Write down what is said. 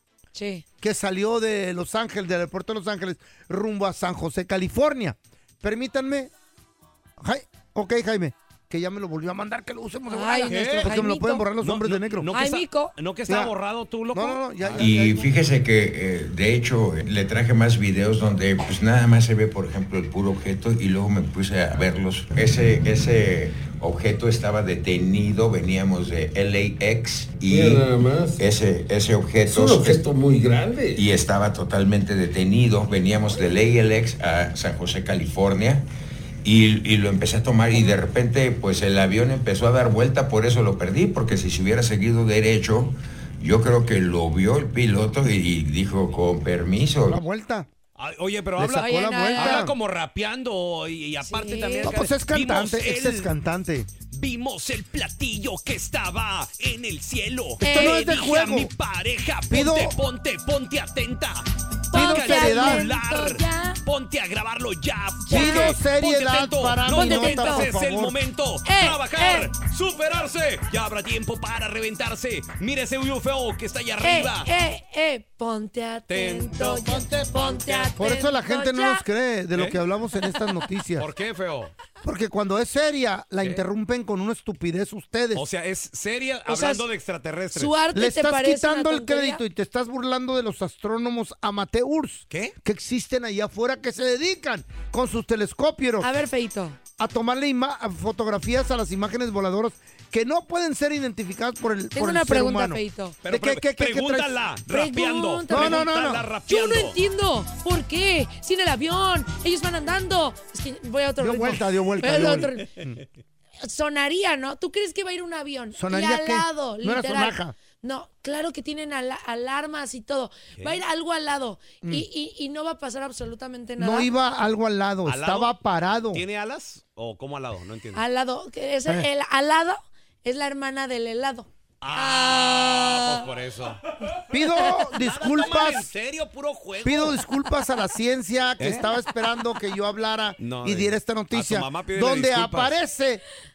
que salió de Los Ángeles, del aeropuerto de Los Ángeles, rumbo a San José, California. Permítanme. Jai- ok, Jaime. que ya me lo volvió a mandar, que lo usemos de Ay, volada. Néstor, Porque ay, me lo Mico. pueden borrar los No, hombres no, de negro. no que Ay, está- Mico. no que está borrado tú, loco. No, no, no, ya, ya, Y fíjese que, eh, de hecho, le traje más videos donde pues nada más se ve, por ejemplo, el puro objeto y luego me puse a verlos. Ese, ese objeto estaba detenido, veníamos de LAX y Mira nada más. ese, ese objeto... Es un objeto muy grande. Y estaba totalmente detenido. Veníamos de LAX a San José, California. Y, y lo empecé a tomar y de repente pues el avión empezó a dar vuelta, por eso lo perdí, porque si se hubiera seguido derecho, yo creo que lo vio el piloto y, y dijo con permiso. La vuelta. Ay, Oye, pero Le habla, sacó la habla vuelta. como rapeando y, y aparte también. No, pues es cantante, Vimos ex el- es cantante. Vimos el platillo que estaba en el cielo. Esto no Le es de dije a juego. mi pareja, Pido- ponte, ponte, ponte atenta. Pido Ponte a seriedad. calcular, Ponte a grabarlo ya. Pido porque seriedad atento, para no mi nota, mientas, por es el favor. momento. Eh, trabajar, eh. superarse. Ya habrá tiempo para reventarse. Mira ese UFO que está allá arriba. Eh, eh, eh, ponte atento, ponte, ponte atento. Por eso la gente no ya. nos cree de lo ¿Eh? que hablamos en estas noticias. ¿Por qué, feo? Porque cuando es seria, la interrumpen con una estupidez ustedes. O sea, es seria O sea, hablando de extraterrestres. Le estás quitando el crédito y te estás burlando de los astrónomos amateurs que existen allá afuera que se dedican con sus telescopios a ver feito a tomarle ima- a fotografías a las imágenes voladoras que no pueden ser identificadas por el Tengo por el una ser pregunta, humano. Feito. ¿De Pero qué- qué- pre- qué- qué traes? pregúntala, rapeando. No, no, no, no. Pregúntala, rapeando. Yo no entiendo por qué. Sin el avión, ellos van andando. Es que voy a otro Dio ritmo. vuelta, dio vuelta, Voy a dio otro vuelta. ritmo. Sonaría, ¿no? ¿Tú crees que va a ir un avión? ¿Sonaría Y al qué? lado, No era literal. sonaja. No, claro que tienen ala- alarmas y todo. ¿Qué? Va a ir algo al lado Mm. y, y- y no va a pasar absolutamente nada. No iba algo al lado, ¿Al lado? estaba parado. ¿Tiene alas o cómo al lado? No entiendo. Al lado, que es el, Eh. el alado es la hermana del helado. Ah, pues por eso. Pido Tómalo en disculpas. serio, puro juego. Pido disculpas a la ciencia que ¿Eh? estaba esperando que yo hablara No, y diera de- esta noticia. a tu mamá pídele donde disculpas. aparece